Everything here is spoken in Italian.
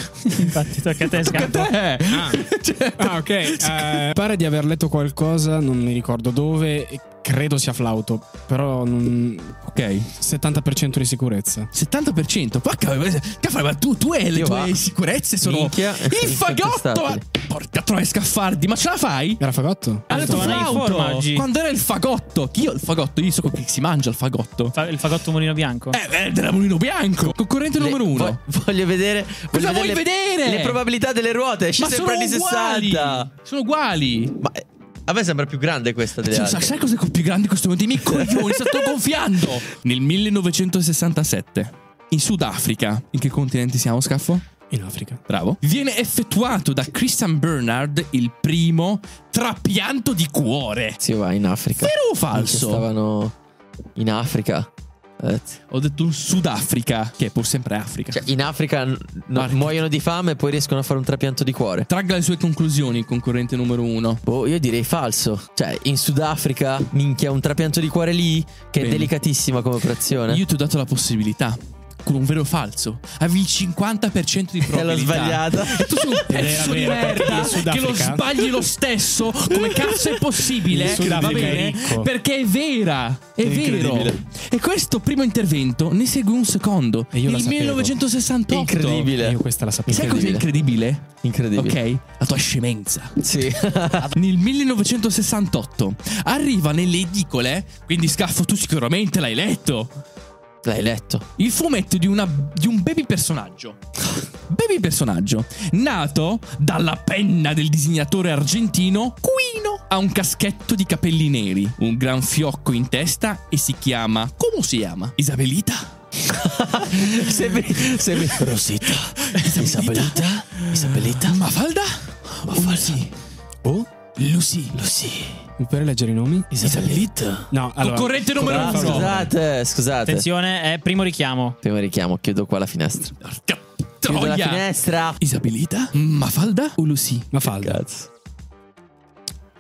Infatti, tocca a te, Tocca a Scarpa. te. Ah. Cioè, Ah, ok. eh, pare di aver letto qualcosa, non mi ricordo dove. e Credo sia flauto, però non- ok. 70% di sicurezza. 70%? Porca, cavolo, ma tu, tu e le Io tue va. sicurezze sono. Minchia, il fagotto! incontestabile. Porca troia, scaffardi, ma ce la fai? Era fagotto? Ha detto Ma non hai flauto forma oggi? Quando era il fagotto? Chi Io il fagotto, io so che si mangia il fagotto. Fa- Il fagotto mulino bianco. Eh, eh, della Mulino Bianco. Concorrente Le- numero uno. vo- voglio vedere. Cosa voglio vuoi le- vedere? Le probabilità delle ruote. Ci ma sembra sono di uguali. 60. Sono uguali. Ma eh, a me sembra più grande questa delle Cioè, altre. sa- sai cos'è il più grande in questo momento? I miei coglioni, sto gonfiando. Nel 1967, in Sudafrica, in che continente siamo, Scaffo? In Africa. Bravo. Viene effettuato da Christian Bernard il primo trapianto di cuore. Sì, va in Africa. Vero o Minchia, falso? Stavano in Africa. Eh, Ho detto un Sudafrica, che è pur sempre Africa. Cioè, in Africa n- no- Marchi. muoiono di fame e poi riescono a fare un trapianto di cuore. Tragga le sue conclusioni, il concorrente numero uno. Boh, io direi falso. Cioè, in Sudafrica, minchia, un trapianto di cuore lì, che Bene. è delicatissima come Eh? operazione. Io ti ho dato la possibilità. Con un vero o falso. Avevi il 50% di probabilità. E l'ho sbagliata. E tu sei un pezzo di vero, perché merda che il lo Sudafrica- sbagli lo stesso. Come cazzo è Il possibile? Va Sudafrica è bene? ricco. Perché è vera. È vero. Incredibile. E questo primo intervento ne segue un secondo. E io la il sapevo. 1968. Incredibile. Io questa la sapevo. Sai cos'è incredibile? Incredibile. Ok? La tua scemenza. Sì. Nel 1968 arriva nelle edicole, quindi Scaffo tu sicuramente l'hai letto, L'hai letto. il fumetto di, una- di un baby personaggio. Baby personaggio, nato dalla penna del disegnatore argentino Quino. Ha un caschetto di capelli neri, un gran fiocco in testa e si chiama... Come si chiama? Isabelita? Sembri. Sembri. Rosita. Isabellita. Isabellita. Mafalda? Mafalda? Oh? Lucy? Mi puoi leggere i nomi? Isabellita. No, allora. Concorrente numero Ah, uno. scusate, scusate. Attenzione, è primo richiamo. Primo richiamo, chiudo qua la finestra. Porca Chiudo la troia! finestra. Isabelita? Mafalda? O Lucy? Ma falda. Cazzo.